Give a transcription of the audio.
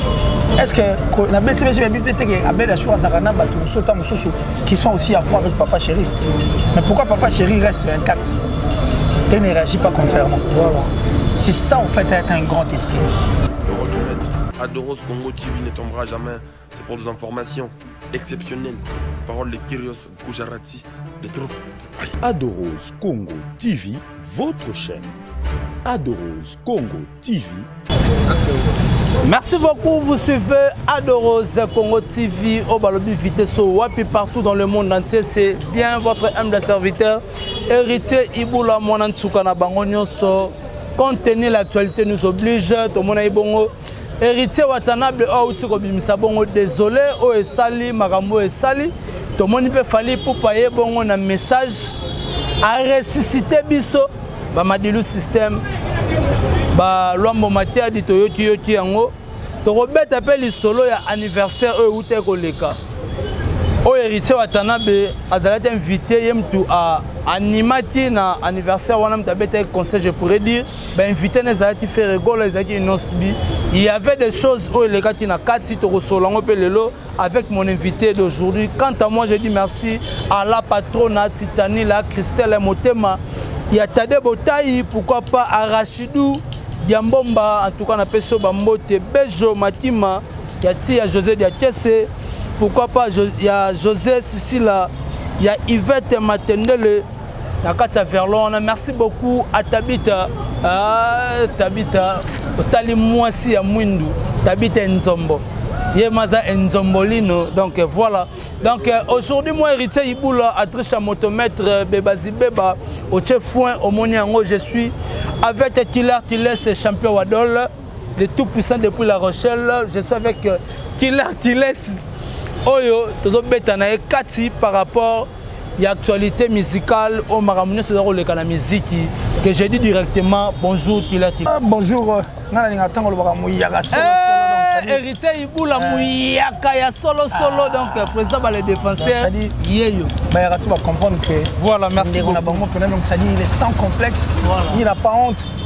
est-ce que na bcbg bayebi te teke abe dachour azalaka na bato mosusu ta mosusu qui sont aussi à voir avec papa chéri mais pourquoi papa chéri reste intact et ne réagit pas contrairement voilà. c'est ça en fait être un grand esprit Adoros Congo TV ne tombera jamais. C'est pour des informations exceptionnelles. Parole de Kyrios Gujarati de Trop. Aïe. Adoros Congo TV, votre chaîne. Adoros Congo TV, Merci beaucoup, vous suivez Adoros Congo TV au Balobi Vitesse Wapi partout dans le monde entier. C'est bien votre humble serviteur, héritier Iboula Mwanantsuka na bango nyonso. Compte tenu l'actualité nous oblige, tout le monde est bon. Héritier Watanabe auti kobimisa bongo désolé o esali makambo esali. Tomoni mpe fali pupa ye bongo na message. Aresuscite biso bamadilu système. Balwambo matiadi toyoki yoki yango. Tokobeta mpe lisolo ya anniversaire oyo euta ekoleka oyo héritier watanabe azalaki invité ye mutu animati na anniversaire wana mutu abetaki conseil je pourrais dire bainvité na ezalaki faire egolo ezalaki inosbi il y avait des choses oyo elekaki na kati tokosola yango mpe lelo avec mon invité d'aujourd'hui. Quant à moi je dis merci à la patronne à titani la christelle motema. Ya tade botai pourquoi pas à rachidou diambomba en tout cas napesi oyo bambote bejo matima ya ti ya josé diakese pourquoi pas Jo- ya josé sisila ya yvette matendele na kati ya verlon. Wana merci beaucoup à tabita ah, tabita otali mwasi ya mwindu tabita enzombo ye maza enzombo lino donc euh, voilà. Donc euh, aujourd'hui moi héritier ibula atriche ya motomètre euh, bebazi beba otie foin omoni yango je suis avec killer kiles champion wadol le tout puissant depuis la rochelle. Je suis avec euh, killer kiles oyo tozobeta na ye kati par rapport ya actualité musicale. Oyo makambo nyonso eza koleka na miziki. Que je dis directement bonjour killer kiles Ah, bonjour, euh, nga nalinga ntango olobaka moyaka solo solo donc Eh, c'est-à-dire- héritier ibula moyaka ya solosolo donc euh, président bale défenseur C'est-à-dire- yeyo. Bayaka tu bacomprendre que voilà merci ndeko na beaucoup. bango mpena donc c'est-à-dire il est sans complexe. Voilà. il n'a pas honte